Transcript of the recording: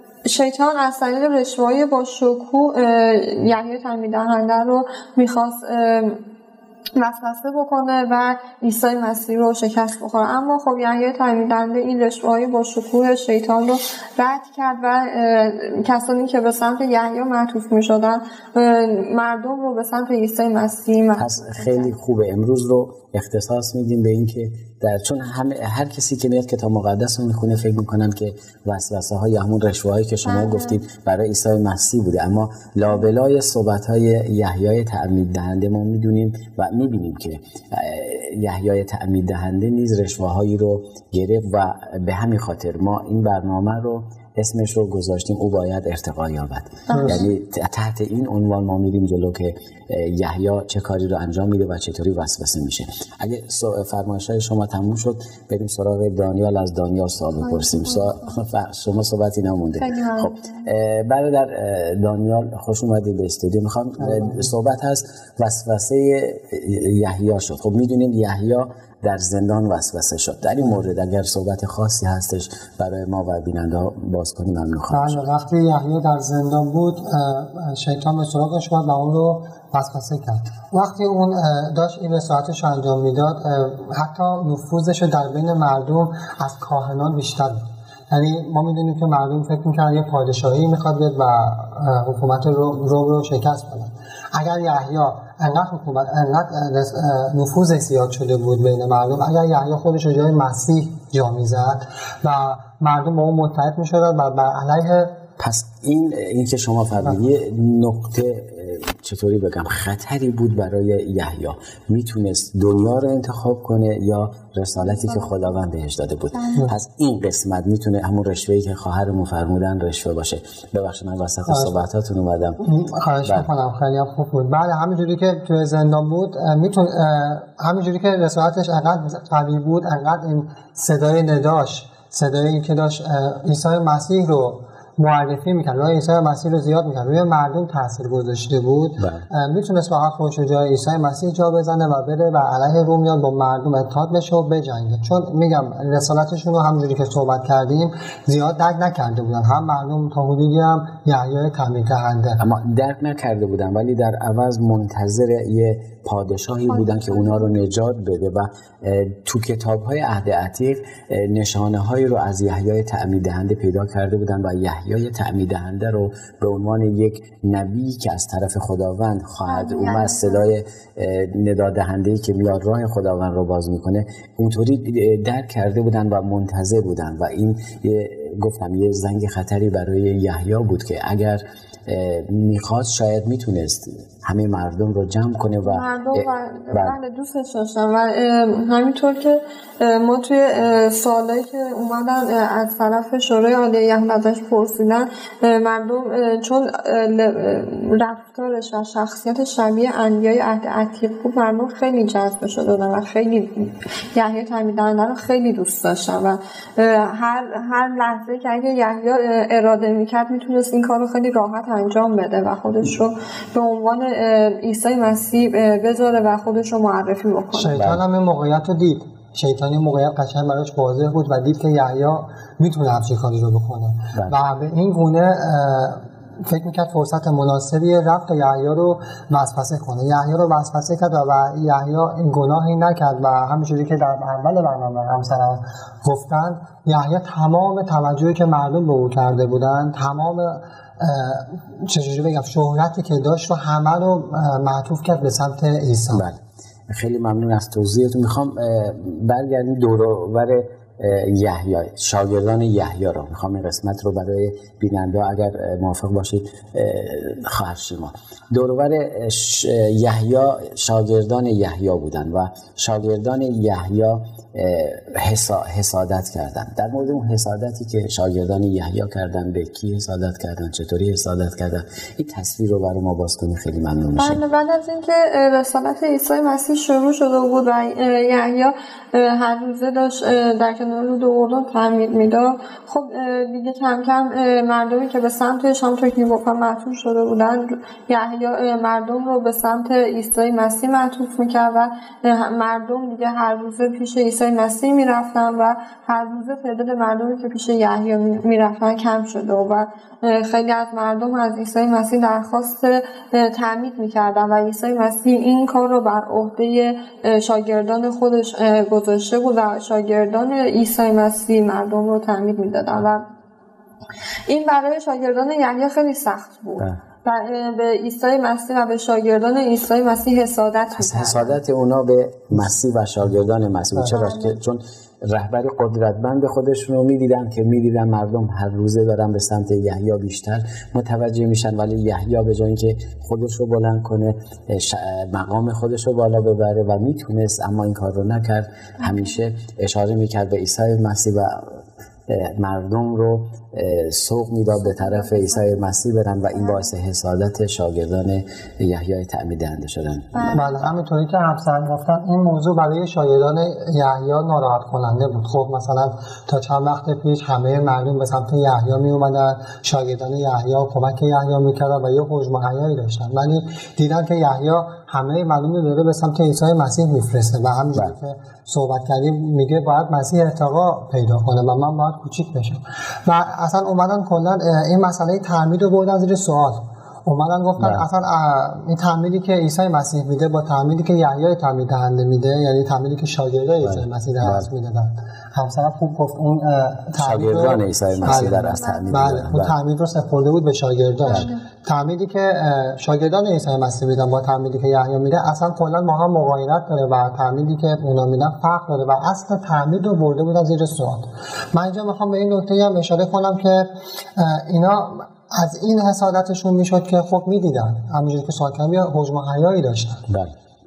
شیطان از طریق رشوهای با شکوه یحیی تعمید دهنده رو می‌خواست وسوسه بکنه و عیسی مسیح رو شکست بخوره. اما خب یحیی تعمیدنده این رشوه‌های با شکوه شیطان رو رد کرد و کسانی که به سمت یحیی معطوف می‌شدن مردم رو به سمت عیسی مسیح خیلی خوبه. امروز رو اختصاص میدیم به اینکه در چون همه هر کسی که میاد کتاب مقدس رو می‌خونه فکر می‌کنن که وسوسه های همون رشوه هایی که شما بله. گفتید برای عیسی مسیح بوده اما لابلای صحبت های یحیای تعمید دهنده ما می‌دونیم و می‌بینیم که یحیای تعمید دهنده نیز رشوه هایی رو گرفت و به همین خاطر ما این برنامه رو اسمش رو گذاشتیم او باید ارتقا یابد. یعنی تحت این عنوان ما میریم جلو که یحیی چه کاری رو انجام میده و چطوری وسوسه میشه. اگه فرمایش های شما تموم شد بریم سراغ دانیال از دانیال سوال بپرسیم شما صحبتی نمونده. خب برادر دانیال خوش اومدید به استودیو. می‌خوام صحبت هست وسوسه یحیی شد. خب می‌دونیم یحیی در زندان وسوسه شد. در این مورد اگر صحبت خاصی هستش برای ما و بیننده باز کنیم ممنون بله وقتی یحیی در زندان بود شیطان به سراغش و اون رو وسوسه کرد. وقتی اون داشت این رسالتش رو انجام می‌داد حتی نفوذش در بین مردم از کاهنان بیشتر بود. یعنی ما می‌دونیم که مردم فکر می‌کنن یه پادشاهی می‌خواد بیاد و حکومت رو رو, رو شکست بده اگر یحیی انقدر حکومت انقدر نفوذ زیاد شده بود بین مردم. اگر یحیی خودش جای مسیح جا می‌زد و مردم با اون متحد می‌شدن و بر علیه پس این این که شما فرمودید نقطه چطوری بگم خطری بود برای یحیی. می‌تونست دنیا رو انتخاب کنه یا رسالتی که خداوند بهش داده بود. بله. پس این قسمت می‌تونه همون رشوهی که خواهرمون فرمودن رشوه باشه. ببخشید من وسط صحبتاتون اومدم. خواهش بله. می‌کنم. خیلی خوب بود. بله همینجوری که توی زندان بود میتون همینجوری که رسالتش انقدر قوی بود انقدر این صدای نداش صدای این که داشت عیسی مسیح رو معرفی می‌کرد. روی عیسی مسیح رو زیاد می‌کرد. روی مردم تاثیر گذاشته بود. بله. می‌تونست فقط خودش رو جای عیسی مسیح جا بزنه و بره و علیه رومیان با مردم اتحاد بشه و بجنگه. چون میگم رسالتشون رو همونجوری که صحبت کردیم زیاد درک نکرده بودن. هم مردم تا حدودی هم یحیای تعمیر دهنده اما درک نکرده بودن ولی در عوض منتظر یه پادشاهی بودن که اونا رو نجات بده و تو کتاب های عهد عتیق نشانه هایی رو از یحیای تعمید دهنده پیدا کرده بودن و یحیای تعمید دهنده رو به عنوان یک نبی که از طرف خداوند خواهد اومد صدای ندا دهنده ای که میاد راه خداوند رو باز می‌کنه اونطوری درک کرده بودن و منتظر بودن و این یه گفتم یه زنگ خطری برای یحیی بود که اگر می‌خواست شاید می‌تونست همه مردم رو جمع کنه و مردم بله. بله دوستش داشتم و همینطور که ما توی اه، سوالایی که اومدن از طرف شورای عالی یهود ازش پرسیدن مردم چون رفتارش و شخصیت شبیه انبیای عهد عتیق بود مردم خیلی جذب شده بودن و خیلی یحیی تعمید دهنده رو خیلی دوست داشتن و هر هر لحظه که اگه یحیی اراده می‌کرد می‌تونست این کار رو خیلی راحت انجام بده و خودش رو به عنوان عیسی مسیح بذاره و خودش رو معرفی بکنه. شیطان هم این موقعیت رو دید. شیطان این موقعیت قشنگ براش واضح بود و دید که یحیی می‌تونه همچین کاری رو بکنه. بله. و به این گونه فکر می‌کرد فرصت مناسبی رفت تا یحیی رو وسوسه کنه. یحیی رو وسوسه کرد و یحیی این گناهی نکرد و همینجوری که در اول برنامه همسرم گفتن یحیی تمام توجهی که مردم به او کرده بودن تمام چجوری بگم شهرتی که داشت رو همه رو معطوف کرد به سمت عیسی. بله. خیلی ممنون از توضیحتون. می‌خوام برگردیم دورور یحیی شاگردان یحیی رو. می‌خوام این قسمت رو برای بیننده اگر موافق باشید اه، خواهر شیما دورور یحیی شاگردان یحیی بودن و شاگردان یحیی حسادت کردن. در مورد اون حسادتی که شاگردان یحیی کردن به کی حسادت کردن چطوری حسادت کردن این تصویر رو برای ما باز کنی خیلی ممنون میشیم بله بعد از اینکه رسالت عیسی مسیح شروع شده بود و یحیی هر روزه داشت در کنار رود اردن تعمید می‌داد. خب دیگه کم کم مردمی که به سمتش همونطور که گفتم معطوف شده بودن یحیی مردم رو به سمت عیسی مسیح معطوف می‌کرد و مردم دیگه هر روزه پیش عیسی مسیح می‌رفتن و هر روزه تعداد مردمی که پیش یحیی می‌رفتن کم شده و خیلی از مردم از عیسی مسیح درخواست تعمید می‌کردن و عیسی مسیح این کار رو بر عهده شاگردان خودش گذاشته بود و شاگردان عیسی مسیح مردم رو تعمید می‌دادن و این برای شاگردان یحیی خیلی سخت بود بله. به عیسی مسیح و به شاگردان عیسی مسیح حسادت از می‌کردن. حسادت اونا به مسیح و شاگردان مسیح. چرا؟ که چون رهبری قدرتمند خودشون رو می‌دیدن که می‌دیدن مردم هر روزه دارن به سمت یحیی بیشتر متوجه میشن. ولی یحیی به جای اینکه خودش رو بلند کنه مقام خودش رو بالا ببره و می‌تونست اما این کار رو نکرد. همیشه اشاره می‌کرد به عیسی مسیح و مردم رو سوق می‌داد به طرف عیسی مسیح برن و این باعث حسادت شاگردان یحیی تعمید دهنده شدن. بله همینطوری که همسرم گفتن. این موضوع برای شاگردان یحیی ناراحت کننده بود. خب مثلا تا چند وقت پیش همه مردم به سمت یحیی می اومدن شاگردان یحیی کمک یحیی می‌کردن و یه حجم داشتن. ولی دیدن که یحیی همه مردم رو داره به سمت عیسی مسیح میفرسته و همینجوری که صحبت کردیم میگه باید مسیح ارتقا پیدا کنه و من باید کوچیک بشم. و اصلا اومدن کلا این مسئله تعمید رو بردن زیر سوال. اومدن گفتن بله. اصلا این تعمیدی که عیسی مسیح میده با تعمیدی که یحیی تعمید دهنده میده یعنی تعمیدی که شاگردای عیسی مسیح در اصل می‌دادن همسرم خوب گفت اون شاگردان عیسی مسیح بله. در اصل تعمید بله. اون بله. تعمید رو سپرده بود به شاگرداش تعمیدی که شاگردان عیسی مسیح میدن با تعمیدی که یحیی میده اصلا کلا ما هم مغایرت داره و تعمیدی که اونا میدن فرق داره و اصل تعمید رو برده بودن زیر سوال من اینجا می‌خوام به این نکته هم اشاره کنم که اینا از این حسادتشون می‌شد که خب می‌دیدن. همینجوری که کردم یه حجم و حیایی داشتن. بله.